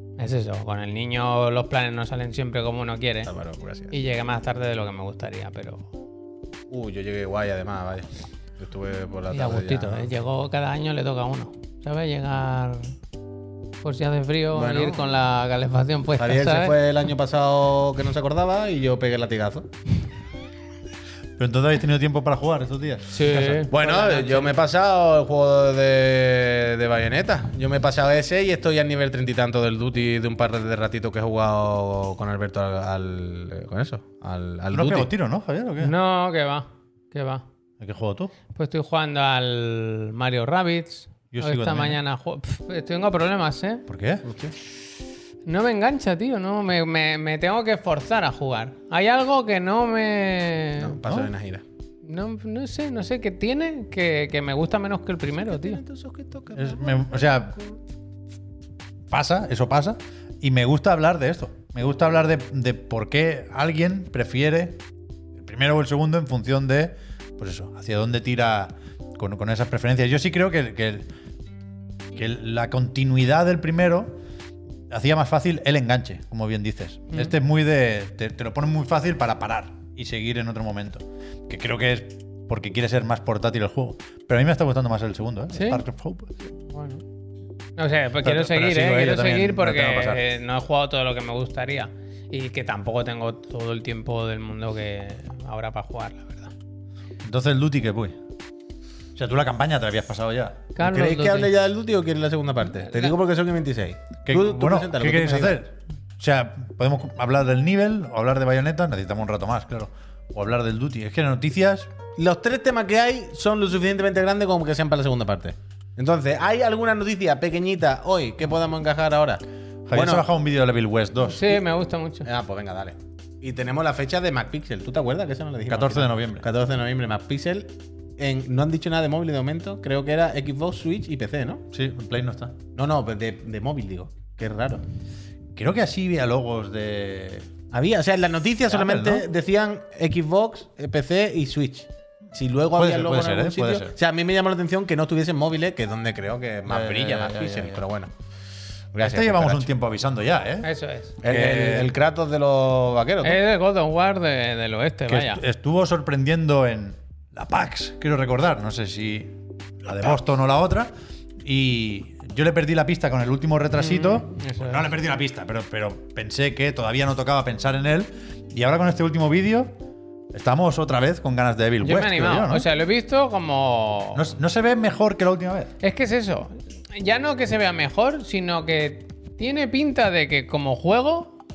es eso, con el niño los planes no salen siempre como uno quiere. Está bárbaro, gracias. Y llegué más tarde de lo que me gustaría, pero... Uh, yo llegué guay además, vaya. Yo estuve por la Y tarde. a gustito, ya. ¿eh? Llegó cada año le toca a uno. ¿Sabes? Llegar por si hace frío, Bueno. ir con la calefacción puesta, Javier se ¿sabes? fue el año pasado que no se acordaba y yo pegué el latigazo. Pero entonces habéis tenido tiempo para jugar estos días. Sí. Bueno, yo me he pasado el juego de, de Bayonetta. Yo me he pasado ese y estoy al nivel treinta y tanto del Duty de un par de ratitos que he jugado con Alberto al, al- con eso, al, al ¿No has pegado Duty. tiro, no, Javier? ¿O qué? No, que va, que va. ¿A qué juego tú? Pues estoy jugando al Mario Rabbids. Yo Hoy sigo esta también, mañana juego- Pff, tengo problemas, ¿eh? ¿Por qué? No me engancha, tío. No, me, me- me tengo que esforzar a jugar. Hay algo que no me. No, paso de una gira. No, no sé, no sé qué tiene que, que me gusta menos que el primero, tío. Es- me- o sea, pasa, eso pasa. Y me gusta hablar de esto. Me gusta hablar de, de por qué alguien prefiere el primero o el segundo en función de, pues eso, hacia dónde tira con, con esas preferencias. Yo sí creo que, que el- que el- la continuidad del primero hacía más fácil el enganche, como bien dices. Este es muy de. Te, te lo ponen muy fácil para parar y seguir en otro momento. Que creo que es porque quiere ser más portátil el juego. Pero a mí me está gustando más el segundo, ¿eh? ¿Sí? Stark of Hope. Bueno. No sé, Pero- pues quiero pero seguir, sigo ¿eh? ahí, Quiero yo también seguir lo tengo que porque pasar. eh, no he jugado todo lo que me gustaría. Y que tampoco tengo todo el tiempo del mundo que ahora para jugar, la verdad. Entonces el Duty que voy. O sea, tú la campaña te la habías pasado ya. Carlos, ¿Queréis que Duty. hable ya del Duty o quieres la segunda parte? Te digo porque son 26. ¿Qué, Tú- tú bueno, preséntalo, ¿qué que tú queréis me digas. hacer? O sea, podemos hablar del nivel o hablar de Bayonetta, necesitamos un rato más, claro. O hablar del Duty. Es que las noticias. Los tres temas que hay son lo suficientemente grandes como que sean para la segunda parte. Entonces, ¿hay alguna noticia pequeñita hoy que podamos encajar ahora? Javier se ha bajado un vídeo de Level West 2. Sí, me gusta mucho. Ah, pues venga, dale. Y tenemos la fecha de MacPixel. ¿Tú te acuerdas que eso no le dijimos? 14 de noviembre. 14 de noviembre, MacPixel. En, no han dicho nada de móvil de momento. Creo que era Xbox, Switch y PC, ¿no? Sí, en Play no está. No, no, pues de, de móvil, digo. Qué raro. Creo que así había logos de. Había, o sea, en las noticias De Apple, solamente ¿no? decían Xbox, eh, PC y Switch. Si luego Puede había ser, logo puede en ser, algún ¿eh? Puede sitio- ser. O sea, a mí me llamó la atención que no estuviesen móviles, que es donde creo que más Ya, ya, brilla, ya, más ya, pixel, ya, ya. pero bueno. Esto Gracias. llevamos un cucaracha. tiempo avisando ya, ¿eh? Eso es. El, el- el Kratos de los vaqueros. ¿no? Es el God of War de- del oeste, Que vaya. est- estuvo sorprendiendo en la PAX, quiero recordar, no sé si la de Boston o la otra. Y yo le perdí la pista con el último retrasito. Mm, eso Bueno, es. no le perdí la pista, pero, pero pensé que todavía no tocaba pensar en él. Y ahora con este último vídeo, estamos otra vez con ganas de Evil Yo me West. he creo animado. yo, ¿no? O sea, lo he visto como. No s- no se ve mejor que la última vez. Es que es eso. Ya no que se vea mejor, sino que tiene pinta de que como juego